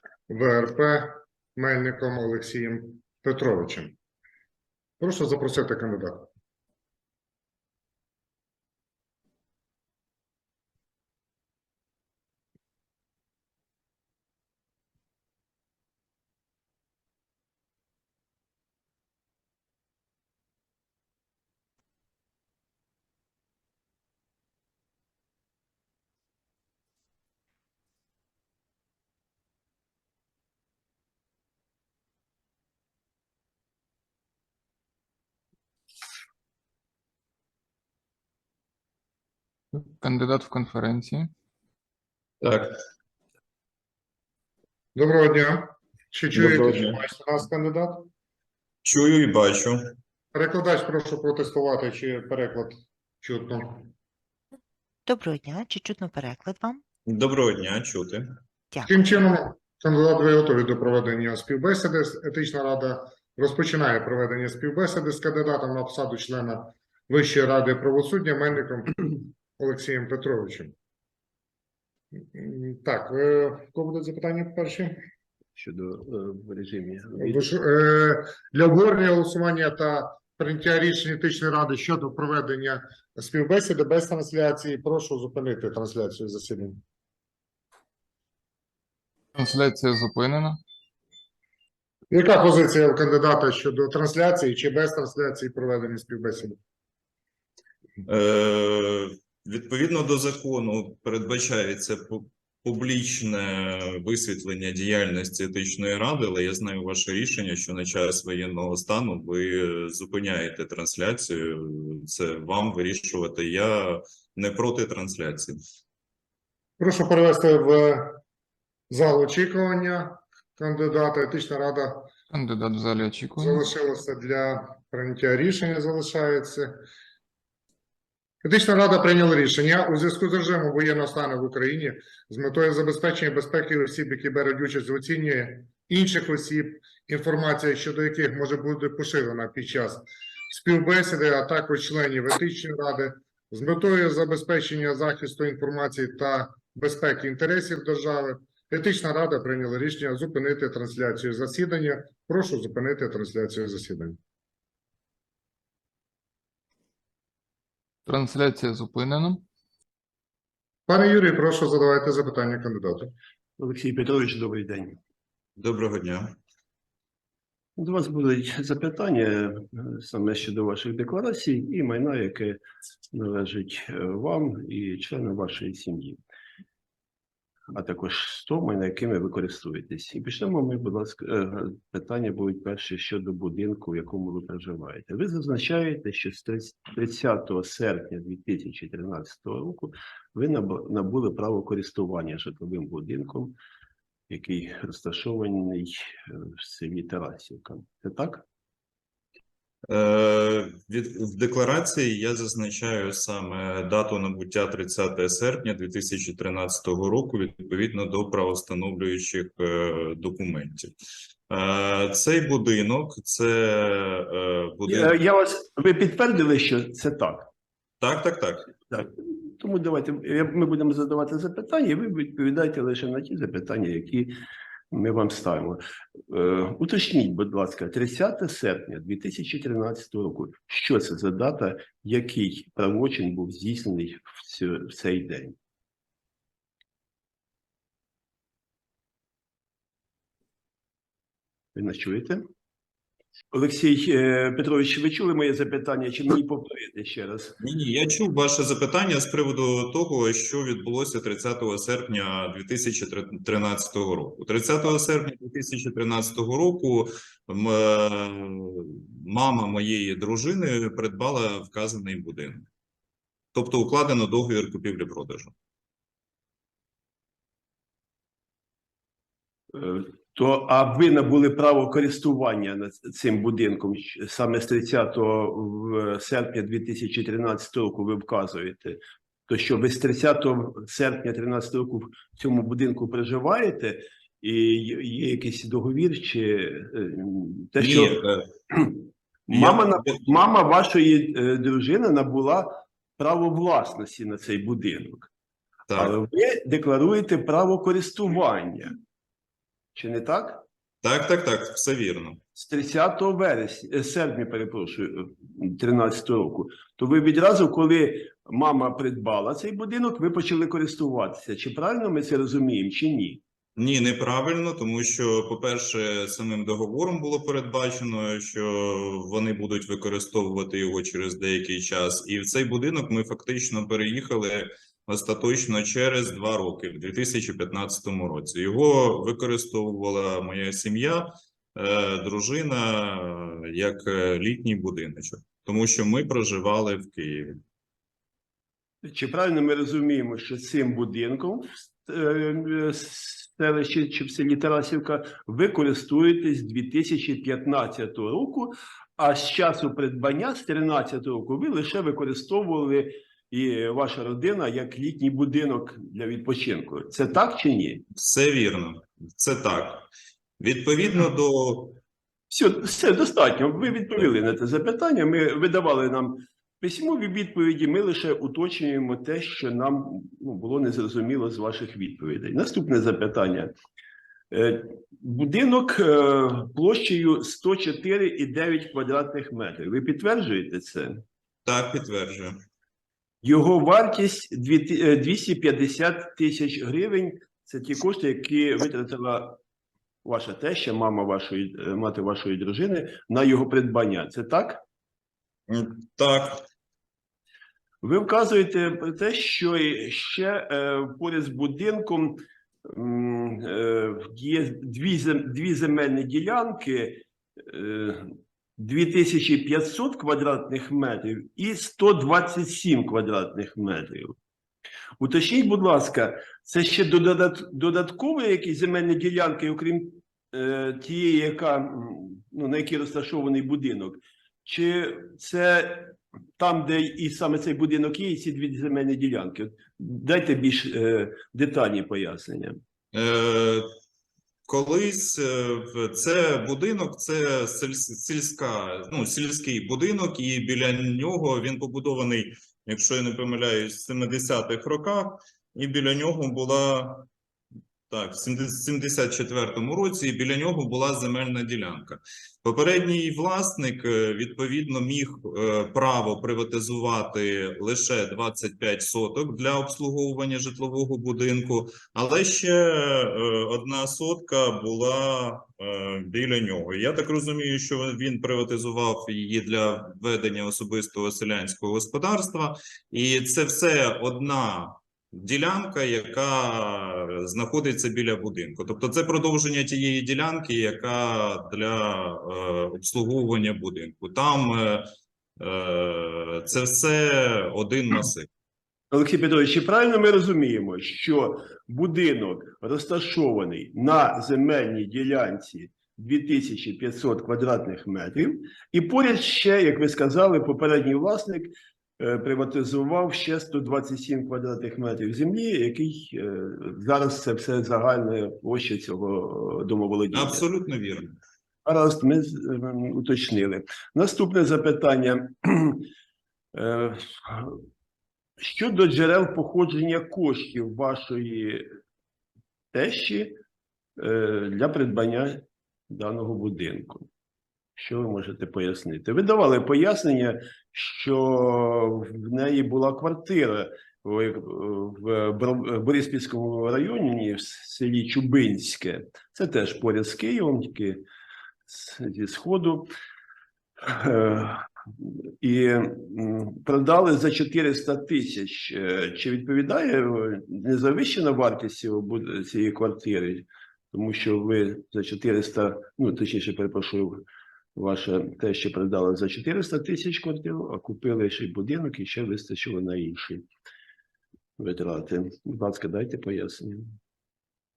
ВРП Мельником Олексієм Петровичем. Прошу запросити кандидата. Кандидат в конференції. Так, Доброго дня. Чи чуєте, що дня. бачите нас кандидат? чую і бачу. Перекладач, прошу протестувати, чи переклад чутно. Доброго дня, чи чутно переклад вам? Доброго дня, чути. Дякую. Таким чином, кандидат ви готові до проведення співбесіди. Етична рада розпочинає проведення співбесіди з кандидатом на посаду члена Вищої ради правосуддя Мельником Олексієм Петровичем. Так, е, кого будуть запитання перші? щодо е, в режимі. Е, Для обговорення голосування та прийняття рішень етичної ради щодо проведення співбесіди без трансляції. Прошу зупинити трансляцію засідання. Трансляція зупинена. Яка позиція у кандидата щодо трансляції чи без трансляції проведення співбесіди? Е, відповідно до закону передбачається публічне висвітлення діяльності етичної ради, але я знаю ваше рішення, що на час воєнного стану ви зупиняєте трансляцію. Це вам вирішувати. Я не проти трансляції. Прошу перевести в зал очікування кандидата. Етична рада Кандидат в залі очікує. залишилася для прийняття рішення. Залишається. Етична рада прийняла рішення у зв'язку з режимом воєнного стану в Україні з метою забезпечення безпеки осіб, які беруть участь в оцінює інших осіб, інформація щодо яких може бути поширена під час співбесіди, а також членів етичної ради, з метою забезпечення захисту інформації та безпеки інтересів держави. Етична рада прийняла рішення зупинити трансляцію засідання. Прошу зупинити трансляцію засідання. Трансляція зупинена. Пане Юрій, прошу задавайте запитання кандидату. Олексій Петрович, добрий день. Доброго дня. До вас будуть запитання е, саме щодо ваших декларацій і майна, яке належить е, вам і членам вашої сім'ї, а також того, на якими ви користуєтесь. І почнемо ми, будь ласка, е, питання будуть перше щодо будинку, в якому ви проживаєте. Ви зазначаєте, що з 30 серпня 2013 року ви набу- набули право користування житловим будинком, який розташований е, в селі Тарасівка. Це так? Е, в декларації я зазначаю саме дату набуття 30 серпня 2013 року відповідно до правостановлюючих е, документів. Е, цей будинок це будинок. я вас ви підтвердили, що це так. Так, так, так. Так. Тому давайте ми будемо задавати запитання, і ви відповідаєте лише на ті запитання, які ми вам ставимо. Е, уточніть, будь ласка, 30 серпня 2013 року. Що це за дата, який правочин був здійснений в, цей день? Ви нас чуєте? Олексій е, Петрович, ви чули моє запитання? Чи мені повторити ще раз? Ні, ні, я чув ваше запитання з приводу того, що відбулося 30 серпня 2013 року. 30 серпня 2013 року е, мама моєї дружини придбала вказаний будинок. Тобто укладено договір купівлі-продажу. Е, То а ви набули право користування над цим будинком? Саме з 30 серпня 2013 року ви вказуєте. То що ви з 30 серпня 2013 року в цьому будинку проживаєте, і є якийсь договір, чи е, те, Ні, що е, мама, я- мама вашої е, дружини набула право власності на цей будинок, Так, але ви декларуєте право користування. Чи не так? так, так, так, все вірно. З 30 вересня, е, серпня, перепрошую, 13 року, то ви відразу, коли мама придбала цей будинок, ви почали користуватися. Чи правильно ми це розуміємо, чи ні? Ні, неправильно, тому що, по-перше, самим договором було передбачено, що вони будуть використовувати його через деякий час, і в цей будинок ми фактично переїхали остаточно через два роки, в 2015 році. Його використовувала моя сім'я, е, дружина, е, як е, літній будиночок, тому що ми проживали в Києві. Чи правильно ми розуміємо, що цим будинком в селищі чи в селі Тарасівка ви користуєтесь з 2015 року, а з часу придбання з 2013 року ви лише використовували і ваша родина як літній будинок для відпочинку. Це так чи ні? Все вірно, це так. Відповідно до Все, все достатньо. Ви відповіли на це запитання. Ми видавали нам письмові відповіді. Ми лише уточнюємо те, що нам ну, було незрозуміло з ваших відповідей. Наступне запитання. Е, Будинок е, площею 104,9 квадратних метрів. Ви підтверджуєте це? так підтверджую. Його вартість дві ти- е, 250 тисяч гривень. Це ті кошти, які витратила ваша теща, мама вашої е, мати вашої дружини на його придбання. Це так? Так, Ви вказуєте про те, що ще е, поряд з будинком е, є дві, дві земельні ділянки. Е, 2500 квадратних метрів і 127 квадратних метрів. Уточніть, будь ласка, це ще додат- додаткові якісь земельні ділянки, окрім е, тієї, яка, ну, на якій розташований будинок? Чи це там, де і саме цей будинок є, і ці дві земельні ділянки? Дайте більш е, детальні пояснення. Е, Колись е, це будинок, це сіль- сільська, ну, сільський будинок, і біля нього він побудований, якщо я не помиляюсь, в 70-х роках, і біля нього була так, в 74-му році, і біля нього була земельна ділянка. Попередній власник е, відповідно міг е, право приватизувати лише 25 соток для обслуговування житлового будинку. Але ще е, одна сотка була біля нього. Я так розумію, що він приватизував її для ведення особистого селянського господарства, і це все одна ділянка, яка знаходиться біля будинку. Тобто, це продовження тієї ділянки, яка для е, обслуговування будинку. Там е, е, це все один масив. Олексій Петрович, чи правильно ми розуміємо, що будинок розташований на земельній ділянці 2500 квадратних метрів, і поряд ще, як ви сказали, попередній власник приватизував ще 127 квадратних метрів землі, який е, зараз це все загальна площа цього е, домоволодіння. Абсолютно вірно. Гаразд, ми уточнили. Наступне запитання. Е, Щодо джерел походження коштів вашої тещі е, для придбання даного будинку. Що ви можете пояснити? Ви давали пояснення, що в неї була квартира в, в Бориспільському районі, в селі Чубинське. Це теж поряд з Києвом, тільки зі сходу. Е, І продали за 400 тисяч. Е, Чи відповідає е, незавищена вартість цієї квартири? Тому що ви за 400, ну точніше, перепрошую, ваша те, що продали за 400 тисяч квартиру, а купили ще й будинок і ще вистачило на інші витрати. Будь ласка, дайте пояснення.